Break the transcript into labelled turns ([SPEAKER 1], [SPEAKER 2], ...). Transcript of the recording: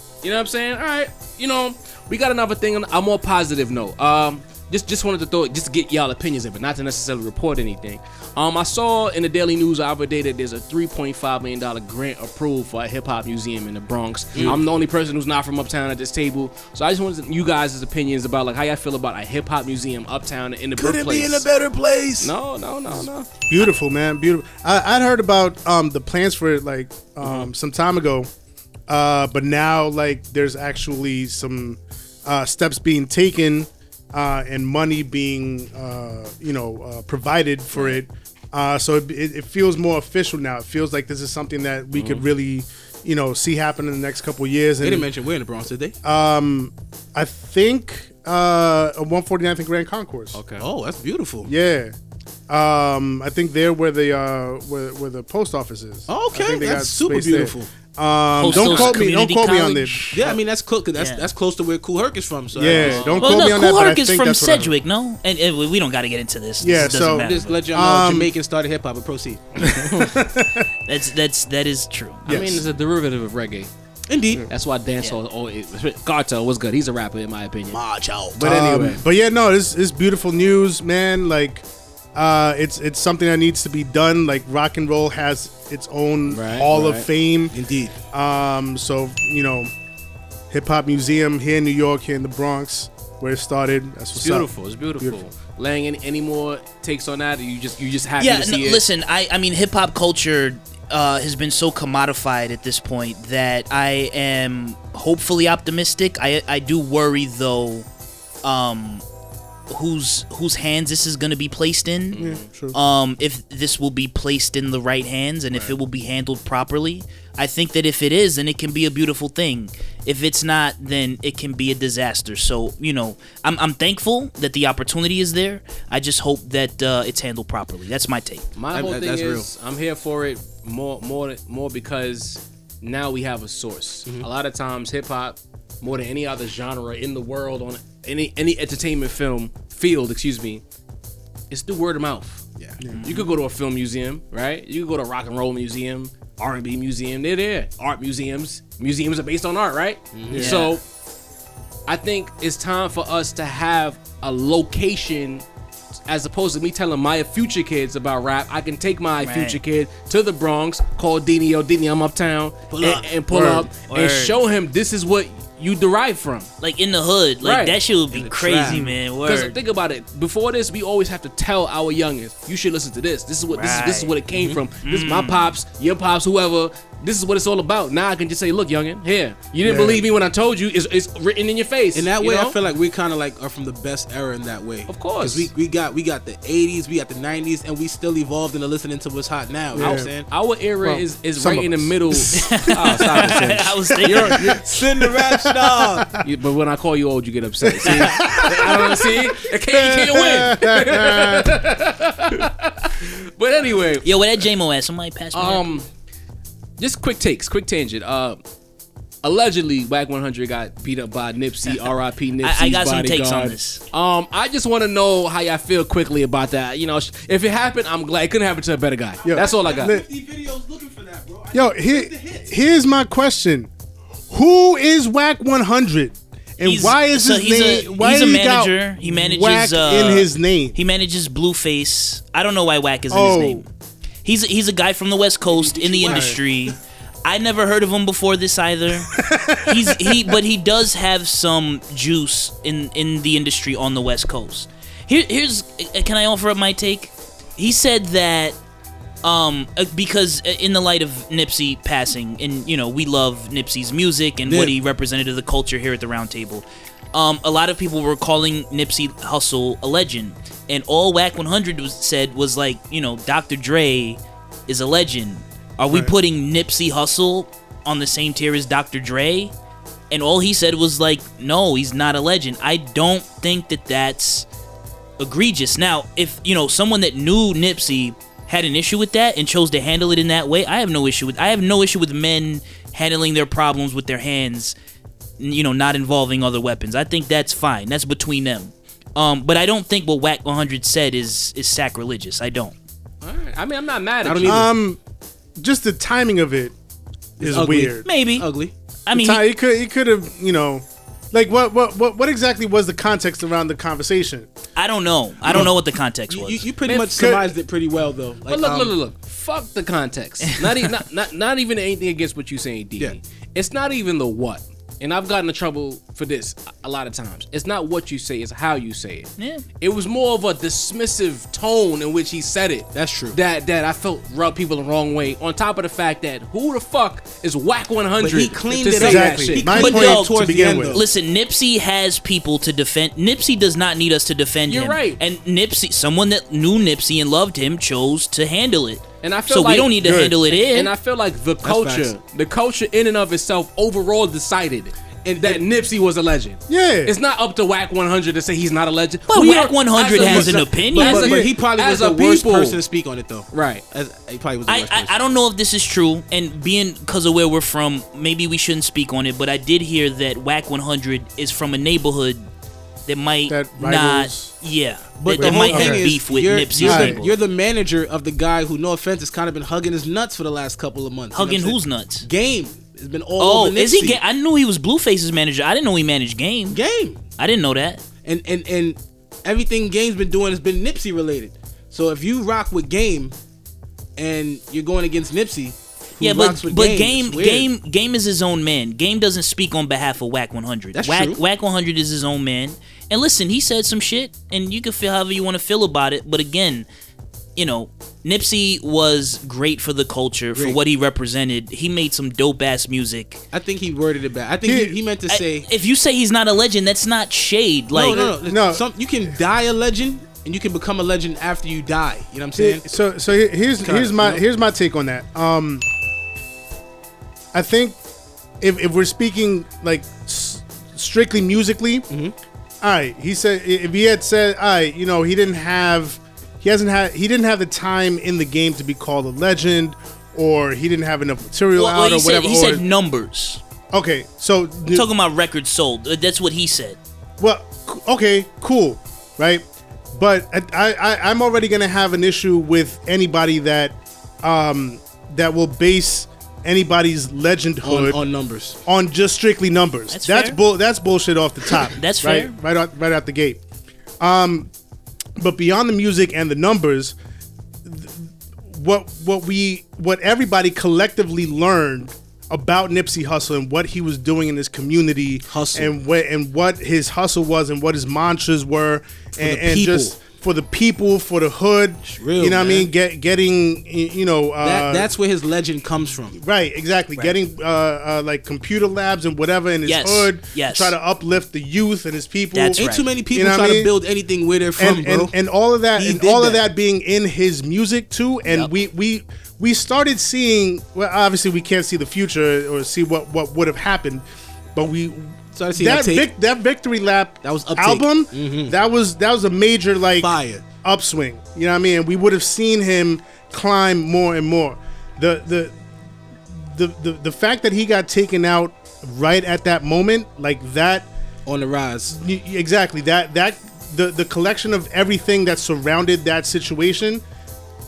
[SPEAKER 1] know what I'm saying? All right, you know we got another thing. On a more positive note. Um, just just wanted to throw just to get y'all opinions of it, not to necessarily report anything. Um, I saw in the Daily News the other day that there's a 3.5 million dollar grant approved for a hip hop museum in the Bronx.
[SPEAKER 2] Mm.
[SPEAKER 1] I'm the only person who's not from uptown at this table, so I just wanted you guys' opinions about like how y'all feel about a hip hop museum uptown in the
[SPEAKER 3] couldn't
[SPEAKER 1] birthplace.
[SPEAKER 3] be in a better place.
[SPEAKER 1] no, no, no, no.
[SPEAKER 2] Beautiful, man. Beautiful. I, I'd heard about um, the plans for it like um,
[SPEAKER 1] Mm-hmm.
[SPEAKER 2] some time ago, uh, but now like there's actually some uh, steps being taken uh, and money being uh, you know uh, provided for it. Uh, so it, it, it feels more official now. It feels like this is something that we
[SPEAKER 1] Mm-hmm.
[SPEAKER 2] could really you know see happen in the next couple years.
[SPEAKER 3] They
[SPEAKER 2] And
[SPEAKER 3] didn't mention we're in the Bronx, did they?
[SPEAKER 2] I think uh, 149th and Grand Concourse.
[SPEAKER 1] Okay.
[SPEAKER 3] oh, that's beautiful.
[SPEAKER 2] Yeah. Um, I think they're where the uh, where, where the post office is. I
[SPEAKER 3] Oh, Okay,
[SPEAKER 2] think they got
[SPEAKER 3] that's super
[SPEAKER 2] space there.
[SPEAKER 3] beautiful.
[SPEAKER 2] Um,
[SPEAKER 4] Postal
[SPEAKER 2] don't quote me. Don't
[SPEAKER 4] Community
[SPEAKER 2] quote me on
[SPEAKER 4] College.
[SPEAKER 2] this.
[SPEAKER 3] Yeah, I mean that's cool. 'cause that's
[SPEAKER 4] Yeah.
[SPEAKER 3] that's close to where Cool Herc is from. So
[SPEAKER 2] Yeah, don't quote
[SPEAKER 4] Well,
[SPEAKER 2] me
[SPEAKER 4] no,
[SPEAKER 2] on that.
[SPEAKER 4] Cool
[SPEAKER 2] but I
[SPEAKER 4] Herc is
[SPEAKER 2] think
[SPEAKER 4] from
[SPEAKER 2] that's what I heard.
[SPEAKER 4] Sedgwick, no? And, and we we don't got to get into this.
[SPEAKER 2] Yeah,
[SPEAKER 4] this doesn't
[SPEAKER 2] so
[SPEAKER 4] matter,
[SPEAKER 3] just
[SPEAKER 4] but
[SPEAKER 3] let y'all know
[SPEAKER 2] Um,
[SPEAKER 3] Jamaican started hip hop. But proceed.
[SPEAKER 4] that's that's that is true.
[SPEAKER 1] I mean, it's a derivative of reggae.
[SPEAKER 3] Indeed.
[SPEAKER 1] That's why dancehall. Oh, it, Cartel was good. He's a rapper, in my opinion.
[SPEAKER 3] Watch out.
[SPEAKER 2] But anyway, but yeah, no, this is beautiful news, man. Like, uh, it's it's something that needs to be done. Like, rock and roll has its own
[SPEAKER 1] Right,
[SPEAKER 2] Hall
[SPEAKER 1] right.
[SPEAKER 2] of Fame.
[SPEAKER 3] Indeed.
[SPEAKER 2] Um, so you know, hip hop museum here in New York, here in the Bronx. where it started. That's what's
[SPEAKER 1] It's beautiful.
[SPEAKER 2] up.
[SPEAKER 1] It's beautiful. Lang, any, any more takes on that? Or you just you just happy
[SPEAKER 4] yeah
[SPEAKER 1] to
[SPEAKER 4] no,
[SPEAKER 1] see it?
[SPEAKER 4] listen i i mean hip-hop culture uh, has been so commodified at this point that i am hopefully optimistic i i do worry though um whose whose hands this is going to be placed in
[SPEAKER 1] Mm.
[SPEAKER 2] true.
[SPEAKER 4] um if this will be placed in the right hands and if it will be handled properly i think that if it is then it can be a beautiful thing if it's not then it can be a disaster so you know i'm, I'm thankful that the opportunity is there i just hope that uh, it's handled properly that's my take
[SPEAKER 1] My
[SPEAKER 3] That-
[SPEAKER 1] whole
[SPEAKER 3] that-
[SPEAKER 1] thing
[SPEAKER 3] that's
[SPEAKER 1] is I'm here for it more more more because now we have a source. A lot of times hip hop more than any other genre in the world on any any entertainment film field, excuse me, it's through word of mouth.
[SPEAKER 3] Yeah.
[SPEAKER 1] You could go to a film museum, right? You could go to a rock and roll museum, R and B museum. They're there. Art museums. Museums are based on art, right? So, I think it's time for us to have a location, as opposed to me telling my future kids about rap. I can take my future kid to the Bronx, call Dino, Dino, I'm uptown, and,
[SPEAKER 4] up.
[SPEAKER 1] and pull
[SPEAKER 4] Word.
[SPEAKER 1] up and
[SPEAKER 4] Word.
[SPEAKER 1] show him this is what you derive from.
[SPEAKER 4] like in the hood. Like
[SPEAKER 1] Right.
[SPEAKER 4] that shit would
[SPEAKER 3] In
[SPEAKER 4] be
[SPEAKER 3] the
[SPEAKER 4] crazy,
[SPEAKER 3] trap.
[SPEAKER 4] man.
[SPEAKER 1] Because
[SPEAKER 4] Word.
[SPEAKER 1] think about it. Before this, we always have to tell our youngins, you should listen to this. This is what this, is, this is
[SPEAKER 4] Right.
[SPEAKER 1] what it came from. This is my pops, your pops, whoever. This is what it's all about. Now I can just say, look, youngin, here. You didn't
[SPEAKER 2] Yeah.
[SPEAKER 1] believe me when I told you. It's, it's written in your face.
[SPEAKER 3] In that
[SPEAKER 1] you
[SPEAKER 3] way,
[SPEAKER 1] know?
[SPEAKER 3] I feel like we kind of like are from the best era in that way.
[SPEAKER 1] Of course.
[SPEAKER 3] 'Cause we, we got we got the '80s, we got the '90s, and we still evolved into listening to what's hot now. You know what I'm saying?
[SPEAKER 1] our era
[SPEAKER 2] Well,
[SPEAKER 1] is, is
[SPEAKER 2] some
[SPEAKER 1] right
[SPEAKER 2] of
[SPEAKER 1] in the
[SPEAKER 2] us.
[SPEAKER 1] middle. Oh,
[SPEAKER 4] I was thinking.
[SPEAKER 3] Send the rap star.
[SPEAKER 1] You- but when I call you old, you get upset. See, I don't know, see, I can't, you can't win. but anyway,
[SPEAKER 4] Yo, where that J Mo at? Somebody pass me. Um,
[SPEAKER 1] Um, just quick takes, quick tangent. Uh, allegedly, Whack 100 got beat up by Nipsey, R.I.P. Nipsey.
[SPEAKER 4] I got some takes on this.
[SPEAKER 1] Um, I just want to know how y'all feel quickly about that. You know, sh- if it happened, I'm glad it couldn't happen to a better guy.
[SPEAKER 2] Yeah.
[SPEAKER 1] That's all I got.
[SPEAKER 2] Li-
[SPEAKER 3] videos looking for that, bro.
[SPEAKER 2] Yo, here, here's my question: Who is Whack 100, and
[SPEAKER 4] He's-
[SPEAKER 2] why is
[SPEAKER 4] so
[SPEAKER 2] his
[SPEAKER 4] he's a-
[SPEAKER 2] name? why
[SPEAKER 4] he's a
[SPEAKER 2] do you got
[SPEAKER 4] manager. He manages,
[SPEAKER 2] Whack
[SPEAKER 4] uh,
[SPEAKER 2] in his name.
[SPEAKER 4] he manages Blueface. I don't know why Wack is in his
[SPEAKER 2] Oh.
[SPEAKER 4] name. He's a, he's a guy from the West Coast in the industry. I never heard of him before this either. He's he, but he does have some juice in in the industry on the West Coast. Here, here's uh, can I offer up my take? He said that um uh, because uh, in the light of Nipsey passing, and you know we love Nipsey's music and what he represented to the culture here at the Round Table. Um, a lot of people were calling Nipsey Hussle a legend, and all Whack 100 was, said was like, you know, Dr. Dre is a legend. Are we putting Nipsey Hussle on the same tier as Dr. Dre? And all he said was like, no, he's not a legend. I don't think that that's egregious. Now, if you know someone that knew Nipsey had an issue with that and chose to handle it in that way, I have no issue with. I have no issue with men handling their problems with their hands, n- you know, not involving other weapons. I think that's fine. That's between them. Um, but I don't think what Whack 100 said is is sacrilegious. I don't.
[SPEAKER 1] I mean, I'm not mad at
[SPEAKER 3] I don't
[SPEAKER 1] you.
[SPEAKER 3] even.
[SPEAKER 2] um, just the timing of it is
[SPEAKER 3] ugly.
[SPEAKER 2] weird.
[SPEAKER 4] Maybe.
[SPEAKER 3] ugly.
[SPEAKER 4] I mean,
[SPEAKER 2] Ty, he could he could have you know, like what what what what exactly was the context around the conversation?
[SPEAKER 4] I don't know. I don't know what the context
[SPEAKER 3] You,
[SPEAKER 4] was.
[SPEAKER 3] you, you pretty
[SPEAKER 1] Man,
[SPEAKER 3] much
[SPEAKER 2] could-
[SPEAKER 3] surmised it pretty well though. Like,
[SPEAKER 1] But look,
[SPEAKER 3] um,
[SPEAKER 1] look, look, look. Fuck the context. Not, e- not, not, not even anything against what you saying, D.
[SPEAKER 3] Yeah.
[SPEAKER 1] It's not even the what. And I've gotten in trouble for this a- a lot of times. It's not what you say, it's how you say it.
[SPEAKER 4] Yeah.
[SPEAKER 1] It was more of a dismissive tone in which he said it.
[SPEAKER 3] That's true.
[SPEAKER 1] That that I felt rubbed people the wrong way. On top of the fact that who the fuck is whack 100?
[SPEAKER 3] But he
[SPEAKER 1] to
[SPEAKER 3] cleaned it
[SPEAKER 1] say
[SPEAKER 3] up.
[SPEAKER 1] that
[SPEAKER 2] Exactly.
[SPEAKER 1] shit?
[SPEAKER 2] My
[SPEAKER 4] But
[SPEAKER 2] point
[SPEAKER 4] yo,
[SPEAKER 2] to
[SPEAKER 3] towards the
[SPEAKER 2] begin
[SPEAKER 3] end,
[SPEAKER 2] with.
[SPEAKER 3] though.
[SPEAKER 4] Listen, Nipsey has people to defend. Nipsey does not need us to defend
[SPEAKER 1] You're
[SPEAKER 4] him.
[SPEAKER 1] right.
[SPEAKER 4] And Nipsey, someone that knew Nipsey and loved him, chose to handle it.
[SPEAKER 1] And I feel
[SPEAKER 4] so
[SPEAKER 1] like-
[SPEAKER 4] we don't need to
[SPEAKER 1] Good.
[SPEAKER 4] handle it in.
[SPEAKER 1] And I feel like the culture,
[SPEAKER 3] facts.
[SPEAKER 1] the culture in and of itself, overall decided
[SPEAKER 3] And-
[SPEAKER 1] that Nipsey was a legend.
[SPEAKER 2] Yeah.
[SPEAKER 1] it's not up to Whack 100 to say he's not a legend.
[SPEAKER 4] But
[SPEAKER 1] We
[SPEAKER 4] Whack
[SPEAKER 1] are-
[SPEAKER 4] 100
[SPEAKER 1] as a-
[SPEAKER 4] has an
[SPEAKER 1] as a-
[SPEAKER 4] opinion.
[SPEAKER 1] as
[SPEAKER 3] But,
[SPEAKER 1] a-
[SPEAKER 3] but he probably
[SPEAKER 1] as
[SPEAKER 3] was
[SPEAKER 1] a
[SPEAKER 3] the worst
[SPEAKER 1] people-
[SPEAKER 3] person to speak on it though.
[SPEAKER 1] Right.
[SPEAKER 3] As, he probably was the
[SPEAKER 4] I,
[SPEAKER 3] worst person.
[SPEAKER 4] I, I don't know if this is true, and being because of where we're from, maybe we shouldn't speak on it. But I did hear that Whack 100 is from a neighborhood that might
[SPEAKER 2] That
[SPEAKER 4] not,
[SPEAKER 2] rivals-
[SPEAKER 4] yeah,
[SPEAKER 3] But
[SPEAKER 4] that,
[SPEAKER 3] the
[SPEAKER 4] that
[SPEAKER 3] whole
[SPEAKER 4] might have
[SPEAKER 3] thing is,
[SPEAKER 4] beef with
[SPEAKER 3] you're,
[SPEAKER 4] Nipsey's
[SPEAKER 3] you're, the,
[SPEAKER 4] neighborhood.
[SPEAKER 3] you're the manager of the guy who, no offense, has kind of been hugging his nuts for the last couple of months. You know
[SPEAKER 4] hugging
[SPEAKER 3] what I'm
[SPEAKER 4] who's
[SPEAKER 3] saying?
[SPEAKER 4] nuts.
[SPEAKER 3] Game has been all
[SPEAKER 4] Oh,
[SPEAKER 3] over
[SPEAKER 4] is he?
[SPEAKER 3] Nipsey.
[SPEAKER 4] Ga- I knew he was Blueface's manager. I didn't know he managed Game.
[SPEAKER 3] Game
[SPEAKER 4] I didn't know that.
[SPEAKER 3] and and and everything Game's been doing has been Nipsey related. So if you rock with Game and you're going against Nipsey,
[SPEAKER 4] yeah,
[SPEAKER 3] rocks
[SPEAKER 4] but
[SPEAKER 3] with
[SPEAKER 4] but
[SPEAKER 3] Game.
[SPEAKER 4] game
[SPEAKER 3] It's weird.
[SPEAKER 4] game game is his own man. Game doesn't speak on behalf of Whack 100.
[SPEAKER 3] That's
[SPEAKER 4] Whack
[SPEAKER 3] true.
[SPEAKER 4] Whack 100 is his own man. And listen, he said some shit, and you can feel however you want to feel about it. But again, you know, Nipsey was great for the culture for
[SPEAKER 3] Great.
[SPEAKER 4] what he represented. He made some dope ass music.
[SPEAKER 3] I think he worded it bad. I think he,
[SPEAKER 2] He-
[SPEAKER 3] he meant to
[SPEAKER 4] I-
[SPEAKER 3] say
[SPEAKER 4] if you say he's not a legend, that's not shade. Like,
[SPEAKER 3] no, no, no.
[SPEAKER 2] No.
[SPEAKER 3] Some, you can die a legend and you can become a legend after you die. You know what I'm saying?
[SPEAKER 2] So so here- here's
[SPEAKER 3] Kinda,
[SPEAKER 2] here's
[SPEAKER 3] you
[SPEAKER 2] my
[SPEAKER 3] know?
[SPEAKER 2] here's my take on that. Um, I think if if we're speaking like s- strictly musically,
[SPEAKER 4] Mm-hmm.
[SPEAKER 2] all right. He said i- if he had said all right, you know, he didn't have he hasn't had he didn't have the time in the game to be called a legend. Or he didn't have enough material
[SPEAKER 4] well, well,
[SPEAKER 2] out,
[SPEAKER 4] he
[SPEAKER 2] or
[SPEAKER 4] said,
[SPEAKER 2] whatever.
[SPEAKER 4] he
[SPEAKER 2] or-
[SPEAKER 4] said numbers.
[SPEAKER 2] okay, so
[SPEAKER 4] Talking about records sold. Uh, That's what he said.
[SPEAKER 2] Well, c- okay, cool, right? But I, I, I'm already gonna have an issue with anybody that, um, that will base anybody's
[SPEAKER 3] on,
[SPEAKER 2] legendhood on,
[SPEAKER 3] on numbers.
[SPEAKER 2] just strictly numbers.
[SPEAKER 4] That's
[SPEAKER 2] That's
[SPEAKER 4] fair.
[SPEAKER 2] bull. That's bullshit off the top.
[SPEAKER 4] That's
[SPEAKER 2] right,
[SPEAKER 4] fair.
[SPEAKER 2] Right out, right out the gate. Um, but beyond the music and the numbers, th- what what we what everybody collectively learned about Nipsey Hussle and what he was doing in his community
[SPEAKER 3] Hustle.
[SPEAKER 2] and what and what his hustle was and what his mantras were and,
[SPEAKER 3] the
[SPEAKER 2] and
[SPEAKER 3] people.
[SPEAKER 2] just for the people for the hood
[SPEAKER 3] real,
[SPEAKER 2] you know what I
[SPEAKER 3] man.
[SPEAKER 2] mean get getting y- you know uh,
[SPEAKER 3] That, that's where his legend comes from.
[SPEAKER 2] Right, exactly. Getting uh, uh, like computer labs and whatever in his
[SPEAKER 4] Yes,
[SPEAKER 2] hood,
[SPEAKER 4] yes.
[SPEAKER 2] try to uplift the youth and his people.
[SPEAKER 4] That's
[SPEAKER 3] Ain't
[SPEAKER 4] right.
[SPEAKER 3] too many people
[SPEAKER 2] You know what I
[SPEAKER 3] trying
[SPEAKER 2] mean?
[SPEAKER 3] to build anything where they're from,
[SPEAKER 2] and,
[SPEAKER 3] bro.
[SPEAKER 2] and and all of that
[SPEAKER 3] He
[SPEAKER 2] and
[SPEAKER 3] did
[SPEAKER 2] all of
[SPEAKER 3] that.
[SPEAKER 2] that being in his music too and
[SPEAKER 4] Yep.
[SPEAKER 2] we we we started seeing well obviously we can't see the future or see what what would have happened but we
[SPEAKER 3] Started seeing
[SPEAKER 2] that
[SPEAKER 3] uptake.
[SPEAKER 2] vic, that victory lap
[SPEAKER 3] That was uptake. Mm-hmm.
[SPEAKER 2] album that was that was a major like
[SPEAKER 3] Fire.
[SPEAKER 2] upswing you know what I mean we would have seen him climb more and more the the the, the, the fact that he got taken out right at that moment like that
[SPEAKER 3] on the rise.
[SPEAKER 2] Y- y- exactly that that the the collection of everything that surrounded that situation